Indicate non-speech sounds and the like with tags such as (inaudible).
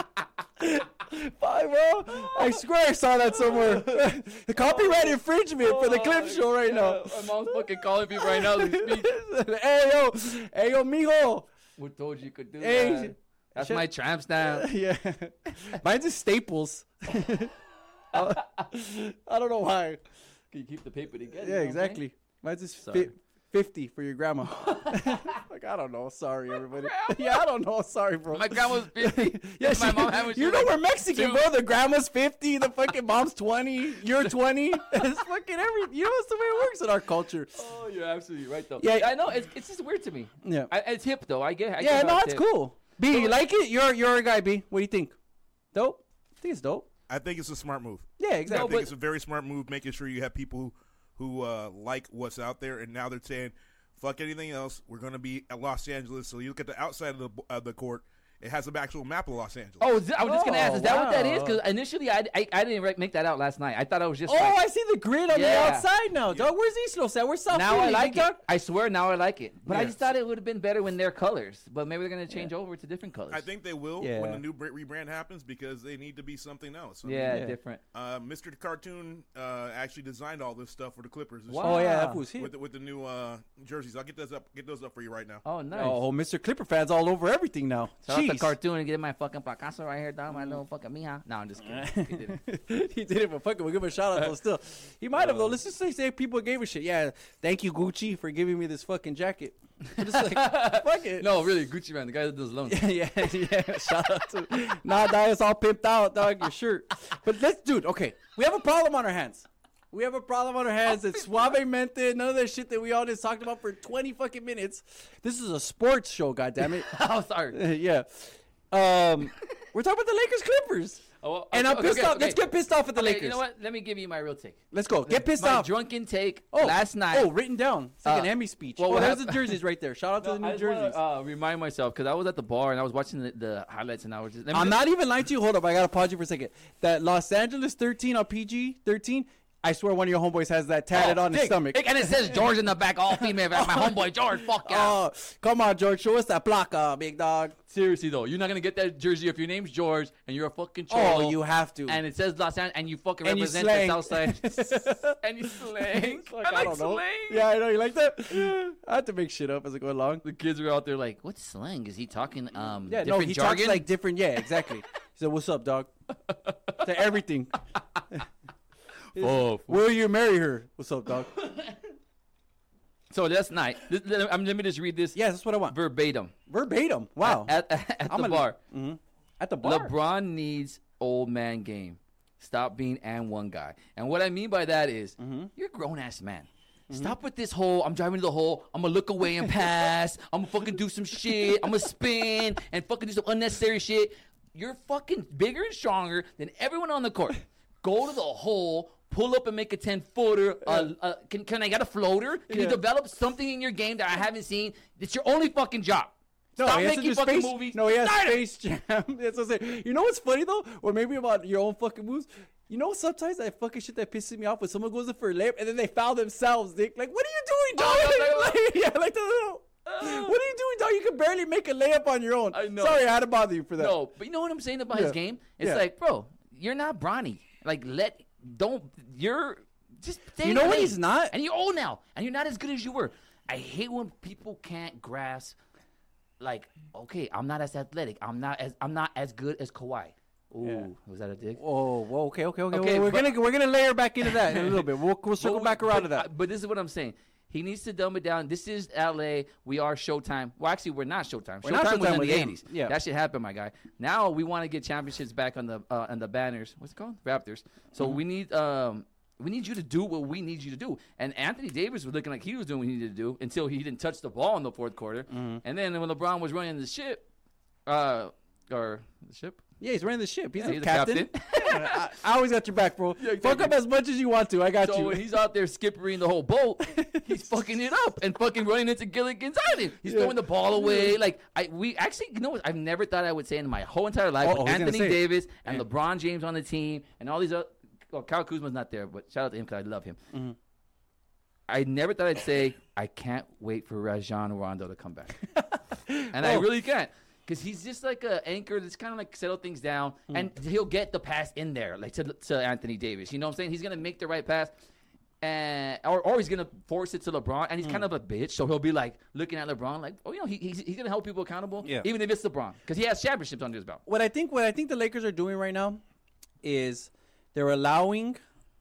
Bye, bro. I swear I saw that (laughs) somewhere. (laughs) the copyright infringement for the Oh, clip show right now. My mom's fucking calling people right now. as we (laughs) speak. hey yo, hey yo, mijo. Who told you you could do Hey, that? sh- That's shut- my (laughs) tramp stamp. Yeah, mine's just (laughs) Staples. I I don't know why. Can you keep the paper together? Yeah, okay? exactly. Mine's just fi- Sorry. 50 for your grandma. (laughs) like, I don't know. Sorry, everybody. (laughs) yeah, I don't know. Sorry, bro. My grandma's 50. (laughs) yeah, (laughs) my she- mom had when she You was know, like we're Mexican, two. bro. The grandma's 50, the fucking mom's 20, you're (laughs) 20. it's fucking every. You know, it's the way it works in our culture. Oh, you're absolutely right, though. Yeah. I know. It's, it's just weird to me. Yeah. I, it's hip, though. I get yeah, I get how no, it's hip. cool. B, you like it? You're, you're a guy, B. What do you think? Dope? I think it's dope. I think it's a smart move. Yeah, I exactly. think it's a very smart move, making sure you have people who, who uh, like what's out there, and now they're saying, "Fuck anything else, we're going to be at Los Angeles." So you look at the outside of the of the court; it has an actual map of Los Angeles. Oh, is it- I was just gonna ask, is that what that is? wow. Because initially, I, I I didn't re- make that out last night. I thought I was just. Oh, like, I see the grid on Yeah. the outside now, dog. Where's East Los at? Where's South now Philly? I like dog? it. I swear, now I like it. But I Yeah. just thought it would have been better when their colors. But maybe they're gonna change over to different colors. I think they will Yeah. when the new br- rebrand happens because they need to be something else. I Yeah, mean, different. uh, Mr. Cartoon uh, actually designed all this stuff for the Clippers. this Wow. Oh, year yeah, Ah. that was here. With the, with the new uh, jerseys, I'll get those up. Get those up for you right now. Oh, nice. Oh, Mr. Clipper fans all over everything now. Shout out the Jeez. (laughs) Mm. cartoon and get my fucking Picasso right here, dog. My little fucking mija. No, I'm (laughs) just kidding. He didn't. he did it, but fuck it, we'll give him a shout out though. Still, he might have though. Let's just say, say people gave a shit. Yeah, thank you Gucci for giving me this fucking jacket. (laughs) Just like, fuck it. no, really, Gucci man, the guy that does loans. (laughs) yeah, yeah. Shout out to nah, dog. It's all pimped out, dog. Your shirt. But let's, dude. Okay, we have a problem on our hands. We have a problem on our hands. It's suavemente. None of that shit that we all just talked about for twenty fucking minutes. This is a sports show. God damn it. (laughs) oh, sorry. (laughs) yeah. Um, we're talking about the Lakers Clippers. Oh, well, and I'm okay, pissed okay, off. Let's okay. get pissed off at the Okay, Lakers. You know what? Let me give you my real take. Let's go. Get pissed my off. drunken take last night. Oh, written down. It's like an Uh, Emmy speech. well, Well, what oh, there's hap- the jerseys right there. Shout out to the I New just wanna, Jerseys. uh, remind myself because I was at the bar and I was watching the, the highlights and I was just. Let me I'm just- not even lying to you. Hold up. I got to pause you for a second. That Los Angeles 13 on PG 13, I swear one of your homeboys has that tatted Oh, on his dick, stomach. dick, and it says George in the back, all female. (laughs) like my homeboy George. Fuck yeah. Oh, come on, George. Show us that placa, big dog. Seriously though, you're not gonna get that jersey if your name's George and you're a fucking cholo. Oh, you have to. And it says Los Angeles, and you fucking And you represent slang. the South (laughs) Side. and you slang. It's like, I like know. slang. Yeah, I know. You like that? I have to make shit up as I go along. The kids were out there like, "What's slang? Is he talking um Yeah, no, different he jargon?" talks like different. Yeah, exactly. he said, "What's up, dog?" to everything. oh, f- Will you marry her? What's up, dog? so that's night. This, let, um, let me just read this Yeah, that's what I want. verbatim. Verbatim. Wow. At, At, at, at the gonna- bar. the bar. LeBron needs old man game. Stop being and one guy. And what I mean by that is, Mm-hmm. you're a grown ass man. Stop with this whole I'm driving to the hole, I'm gonna look away and pass, (laughs) I'm gonna fucking do some shit, I'm gonna spin and fucking do some unnecessary shit. You're fucking bigger and stronger than everyone on the court. Go to the hole, pull up and make a 10 footer. Uh, uh, can, can I get a floater? Can you Yeah. develop something in your game that I haven't seen? It's your only fucking job. No, Stop he has to making do fucking space. movies. No, he has Start it. Space Jam. (laughs) That's what I'm saying. You know what's funny though, or maybe about your own fucking moves. You know sometimes that fucking shit that pisses me off when someone goes in for a layup and then they foul themselves. Dick, like what are you doing, dog? (laughs) Oh, like, yeah, like no, no, (sighs) no. what are you doing, dog? You can barely make a layup on your own. I know. Sorry, I had to bother you for that. No, but you know what I'm saying about his Yeah. game? It's Yeah. like, bro, you're not Bronny. Like, let don't you're just stay You know in your what lane. he's not? and you're old now, and you're not as good as you were. I hate when people can't grasp, like, okay, I'm not as athletic. I'm not as I'm not as good as Kawhi. Ooh, was that a dig? Oh, whoa, okay, okay, okay. Okay, well, we're but- gonna we're gonna layer back into that in a little bit. We'll, (laughs) we'll circle But- back around but, to that. uh, But this is what I'm saying. He needs to dumb it down. This is LA. We are Showtime. Well, actually, we're not Showtime. We're Showtime, not was Showtime in with the him. '80s. Yeah. that shit happened, my guy. Now we want to get championships back on the uh, on the banners. What's it called? Raptors. So Mm-hmm. we need um we need you to do what we need you to do. And Anthony Davis was looking like he was doing what he needed to do until he didn't touch the ball in the fourth quarter. Mm-hmm. And then when LeBron was running the ship, uh, or the ship. Yeah, he's running the ship. He's Yeah, the he's the captain. (laughs) I, I always got your back, (laughs) bro. Fuck exactly. up as much as you want to. I got So you. when he's out there skippering the (laughs) whole boat, he's fucking it up and fucking running into Gilligan's Island. He's throwing the ball away. Like I, we actually, you know, what? I've never thought I would say in my whole entire life. Oh, with I was gonna Anthony say it. Davis and LeBron James on the team, and all these other. Well, Kyle Kuzma's not there, but shout out to him because I love him. Mm-hmm. I never thought I'd say I can't wait for Rajon Rondo to come back, (clears throat) and I Oh. really can't. Cause he's just like a anchor that's kind of like settle things down, Hmm. and he'll get the pass in there, like to, to Anthony Davis. You know what I'm saying? He's gonna make the right pass, and or, or he's gonna force it to LeBron, and he's Hmm. kind of a bitch, so he'll be like looking at LeBron, like, oh, you know, he, he's, he's gonna hold people accountable, Yeah. even if it's LeBron, because he has championships under his belt. what I think what I think the Lakers are doing right now is they're allowing